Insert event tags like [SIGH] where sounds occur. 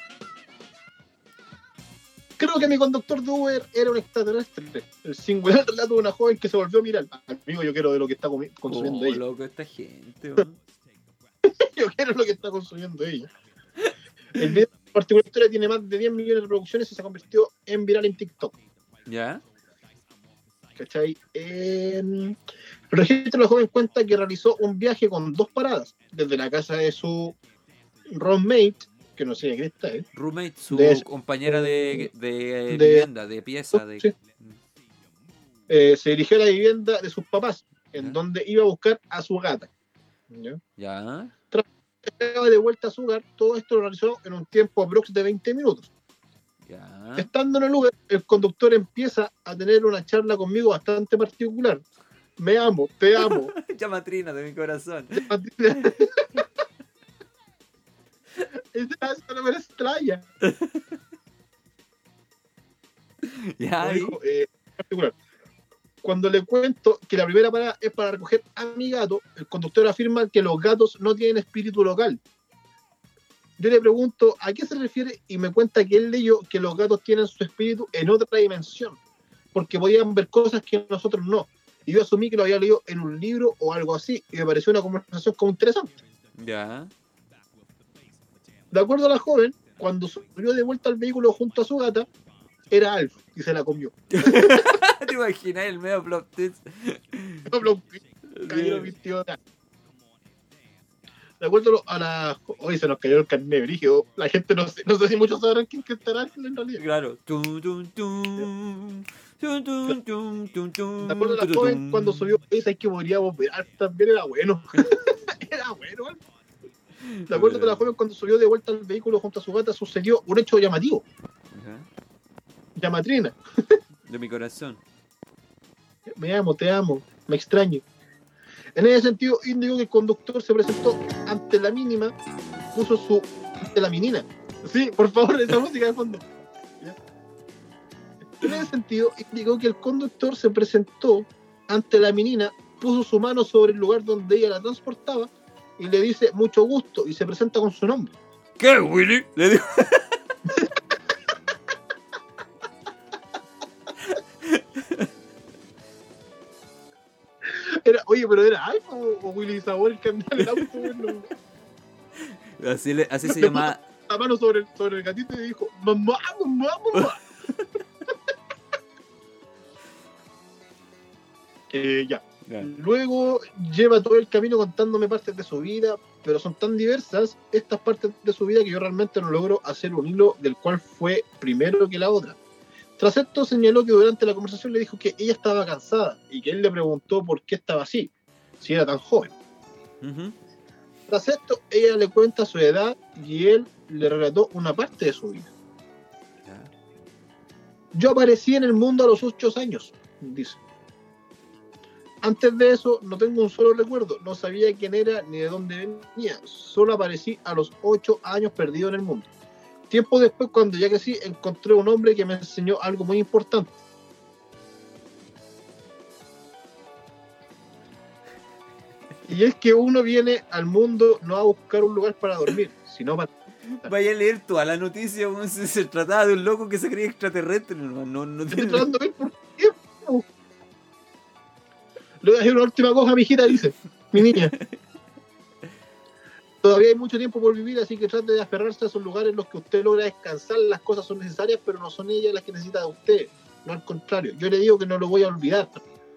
Creo que mi conductor de Uber era un extraterrestre. El singular [LAUGHS] relato de una joven que se volvió viral. Amigo, yo quiero de lo que está consumiendo Oh, ella. loco, esta gente, [LAUGHS] weón. Yo quiero lo que está consumiendo ella. El video particular historia tiene más de 10 millones de reproducciones y se convirtió en viral en TikTok. ¿Ya? ¿Cachai? En el registro de la joven cuenta que realizó un viaje con dos paradas, desde la casa de su roommate, que no sé qué está, ¿eh? Roommate, su De- compañera de, de, de- vivienda, de pieza. De... Sí. Eh, se dirigió a la vivienda de sus papás, en Ya. donde iba a buscar a su gata. ¿Ya? ¿Ya? De vuelta a su hogar, todo esto lo realizó en un tiempo aprox de 20 minutos. ¿Ya? Estando en el Uber, el conductor empieza a tener una charla conmigo bastante particular. Me amo, te amo. [LAUGHS] Llamatrina de mi corazón. [LAUGHS] Esa no me extraña. [LAUGHS] ¿Ya? Dijo, eh, particular. Cuando le cuento que la primera parada es para recoger a mi gato, el conductor afirma que los gatos no tienen espíritu local. Yo le pregunto a qué se refiere y me cuenta que él leyó que los gatos tienen su espíritu en otra dimensión, porque podían ver cosas que nosotros no. Y yo asumí que lo había leído en un libro o algo así, y me pareció una conversación como interesante. ¿Ya? De acuerdo a la joven, cuando subió de vuelta al vehículo junto a su gata, era Alf y se la comió. [LAUGHS] ¿Te imaginas el medio plot twist? Vistió de- De acuerdo a la. Hoy se nos cayó el carnet brígido. La gente no sé, no sé si muchos sabrán quién estará en realidad. Claro. Tum, tum, tum. Tum, tum, tum, tum, tum, De acuerdo a la joven, cuando subió, esa que podríamos ver. También era bueno. [LAUGHS] era bueno, Alf. De acuerdo a la joven, cuando subió de vuelta al vehículo junto a su gata, sucedió un hecho llamativo. Llamatrina. [LAUGHS] De mi corazón. Me amo, te amo, me extraño. En ese sentido, indicó que el conductor se presentó ante la mínima, puso su. ante la menina. Sí, por favor, esa música de fondo. ¿Ya? En ese sentido, indicó que el conductor se presentó ante la menina, puso su mano sobre el lugar donde ella la transportaba y le dice mucho gusto y se presenta con su nombre. ¿Qué, Willy? Le digo. [LAUGHS] oye, pero era Alfa o, Willy Sabor el que andaba el auto, bueno, [LAUGHS] Así, le- así se llama. la mano sobre el, sobre el gatito y dijo, mamá, mamá, mamá. [LAUGHS] Eh, ya. Luego lleva todo el camino contándome partes de su vida, pero son tan diversas estas partes de su vida que yo realmente no logro hacer un hilo del cual fue primero que la otra. Tras esto señaló que durante la conversación le dijo que ella estaba cansada y que él le preguntó por qué estaba así, si era tan joven. Tras esto, ella le cuenta su edad y él le relató una parte de su vida. Yo aparecí en el mundo a los 8 años, dice. Antes de eso, no tengo un solo recuerdo. No sabía quién era ni de dónde venía. Solo aparecí a los 8 años perdido en el mundo. Tiempo después, cuando ya crecí, encontré un hombre que me enseñó algo muy importante. Y es que uno viene al mundo no a buscar un lugar para dormir, sino para Vaya a leer toda la noticia como si se trataba de un loco que se creía extraterrestre. No, no Estoy tiene- tratando de por. Le voy a decir una última cosa, mijita, dice. Mi niña. [LAUGHS] Todavía hay mucho tiempo por vivir, así que trate de aferrarse a esos lugares en los que usted logra descansar. Las cosas son necesarias, pero no son ellas las que necesita de usted. No al contrario. Yo le digo que no lo voy a olvidar.